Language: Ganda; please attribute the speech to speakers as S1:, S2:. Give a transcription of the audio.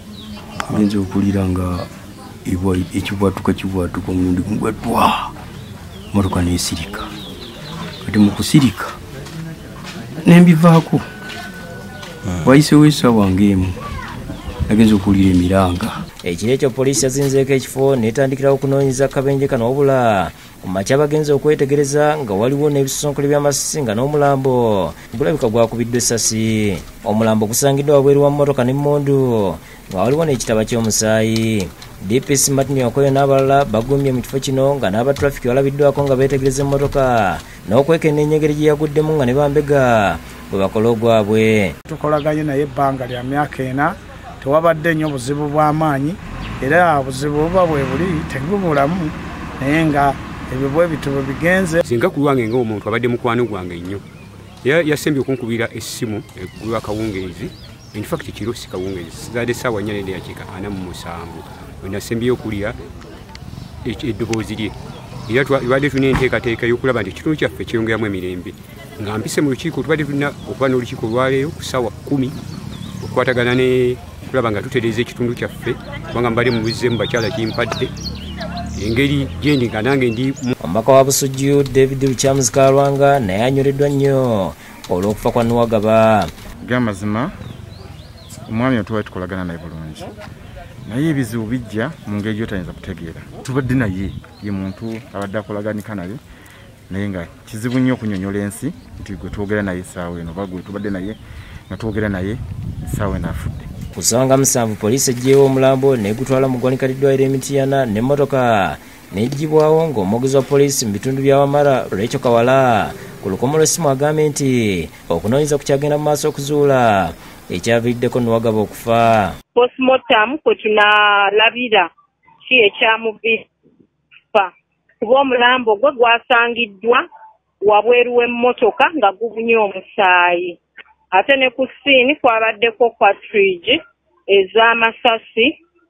S1: Genza okuwulira nga ekibwatuka kibwatuka omulundi gugwaddwa motoka nesirika. Kati mu kusirika nembivaako. Wayisewo esaawa ngaemu nagenza okuwulira emiranga.
S2: Ekiro ekyo poliisi yazinzeeko ekifo netandikirawo okunoonyeza kabenje kano wabula. Ku makya bagenza okwetegereza nga waliwo n'ebisosonkole by'amasisi nga n'omulambo. Gulabika gwakubiddwa essasi. Omulambo gusangiddwa wabweru wa mmotoka n'emmundu nga waliwo n'ekitaba ky'omusaayi dpc martin okoyo n'abalala bagumbye mu kifo kino nga n'abatrafiki balabiddwako nga beetegereza emmotoka. N'okwekenneenya engeri gye yaguddemu nga ne bambega bwe bakola ogwabwe.
S3: Tukolaganye naye ebbanga lya myaka ena tewabadde nnyo buzibu bw'amaanyi era obuzibu buba bwe buli tebubulamu naye nga ebyo bwe bitu bwe bigenze.
S4: Singa ku lwange ngaomuntu abadde mukwano gwange nnyo yasembye okunkubira essimu eggulwa kawungeezi infact kiro si kawungeezi sizadde essaawa nnya nende yakiika ana mu musanvu wenasembyeyo okulira eddoboozi lye. Era tubadde tulina enteekateeka y'okulaba nti ekitundu kyaffe kyeyongeramu emirembe. Nga mpise mu lukiiko tubadde tulina okuba n'olukiiko olwaleero ku ssaawa kumi okukwatagana ne kulaba nga tutereeza ekitundu kyaffe kubanga mbadde mu buzzemu bakyala kimpadde. Engeri gyendi nga nange ndi
S2: omubaka wa busujju david luchamus kalwanga naye anyoleddwa nnyo olw'okufa kwa nuwagaba.
S5: Gamazima omwami otuwali tukolagana naye bulungi naye ebizibu bijja mu ngeri gyotayinza kutegeera. Tubadde naye ye muntu abadde akolaganika naye naye nga kizibu nnyo okunyonyola ensi nti gwe twogera naye essaawa eno oba gwe tubadde naye nga twogera naye essaawa eno afudde.
S2: Ku ssaawa musanvu poliisi eggyewo omulambo negutwala mu ggwanika liddwaliro emitiyana n'emmotoka neggibwawo ng'omwogezi wa poliisi mu bitundu bya wamala lwekyo kawala. Ku lukomo lw'essimu agambye nti okunoonyeza kukyagenda mu maaso okuzuula ekyaviiriddeko nuwagaba okufa.
S6: Postmortem kwe tunalabira ki ekyamubifa kuba omulambo gwe gwasangiddwa wabweru w'emmotoka nga gubunye omusaayi. Ate ne ku siini kwabaddeko cartridge ez'amasasi